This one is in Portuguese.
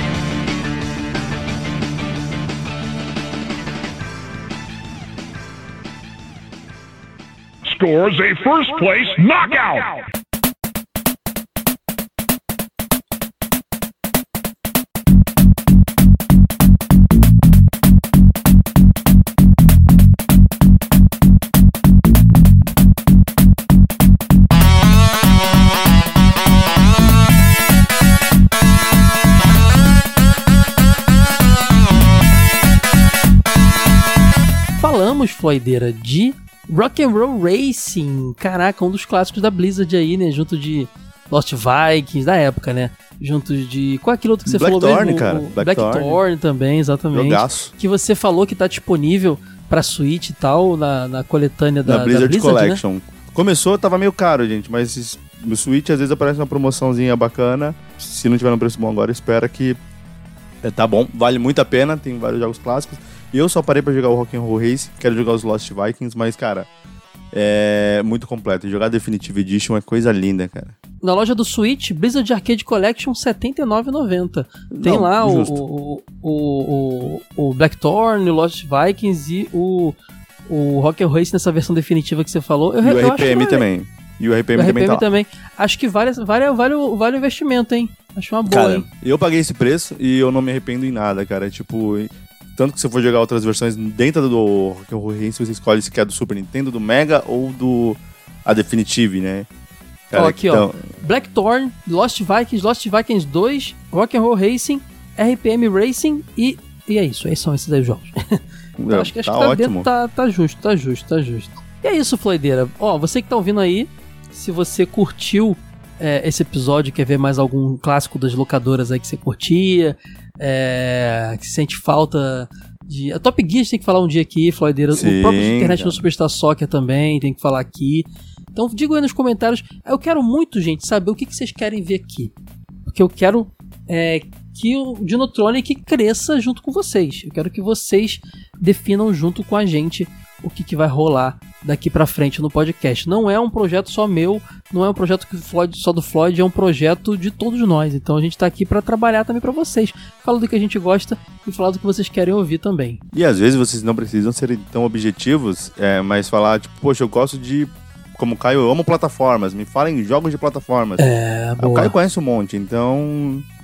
Scores a first place knockout. Falamos, Floideira, de Rock and Roll Racing, caraca, um dos clássicos da Blizzard aí, né? Junto de Lost Vikings da época, né? Junto de. Qual é aquele outro que você Black falou Thorn, mesmo? cara. O Black também, exatamente. Jogaço. Que você falou que tá disponível pra Switch e tal, na, na coletânea da, Na Blizzard, da Blizzard né? Collection. Começou, tava meio caro, gente, mas no Switch às vezes aparece uma promoçãozinha bacana. Se não tiver no preço bom agora, espera que é, tá bom. Vale muito a pena, tem vários jogos clássicos. Eu só parei pra jogar o Rock and Roll Race, quero jogar os Lost Vikings, mas cara, é muito completo. Jogar Definitive Edition é coisa linda, cara. Na loja do Switch, Blizzard Arcade Collection R$ 79,90. Tem Não, lá o, o, o, o, Blackthorn, o Lost Vikings e o, o Rock and Race nessa versão definitiva que você falou. Eu, E o eu acho que RPM também. E o RPM, O também tá também. Acho que vale, vale, vale, o- vale o investimento, hein? Acho uma boa, Cara, hein? eu paguei esse preço e eu não me arrependo em nada, cara. Tipo, tanto que se você for jogar outras versões dentro do Rock and Roll Race, você escolhe se quer do Super Nintendo, do Mega ou do a Definitive, né? Ó, aqui, ó. então, Blackthorn, Lost Vikings, Lost Vikings 2, Rock and Roll Racing, RPM Racing e, e é isso. Esses são esses aí os jogos. É, acho que, acho tá que tá, ótimo. dentro, tá, tá justo, tá justo, tá justo. E é isso, Floideira. Ó, você que tá ouvindo aí, se você curtiu é, esse episódio, quer ver mais algum clássico das locadoras aí que você curtia, é, que sente falta de. A Top Gear a gente tem que falar um dia aqui, Floideira. Sim, o próprio internet cara. do Superstar Soccer também tem que falar aqui. Então digam aí nos comentários. Eu quero muito, gente, saber o que, que vocês querem ver aqui. Porque eu quero é, que o Dinotronic cresça junto com vocês. Eu quero que vocês definam junto com a gente o que, que vai rolar daqui pra frente no podcast. Não é um projeto só meu, não é um projeto que Floyd, só do Floyd, é um projeto de todos nós. Então a gente tá aqui pra trabalhar também pra vocês. Falar do que a gente gosta e falar do que vocês querem ouvir também. E às vezes vocês não precisam ser tão objetivos, é, mas falar, tipo, poxa, eu gosto de. Como o Caio, eu amo plataformas. Me falem jogos de plataformas. É, o Caio conhece um monte, então.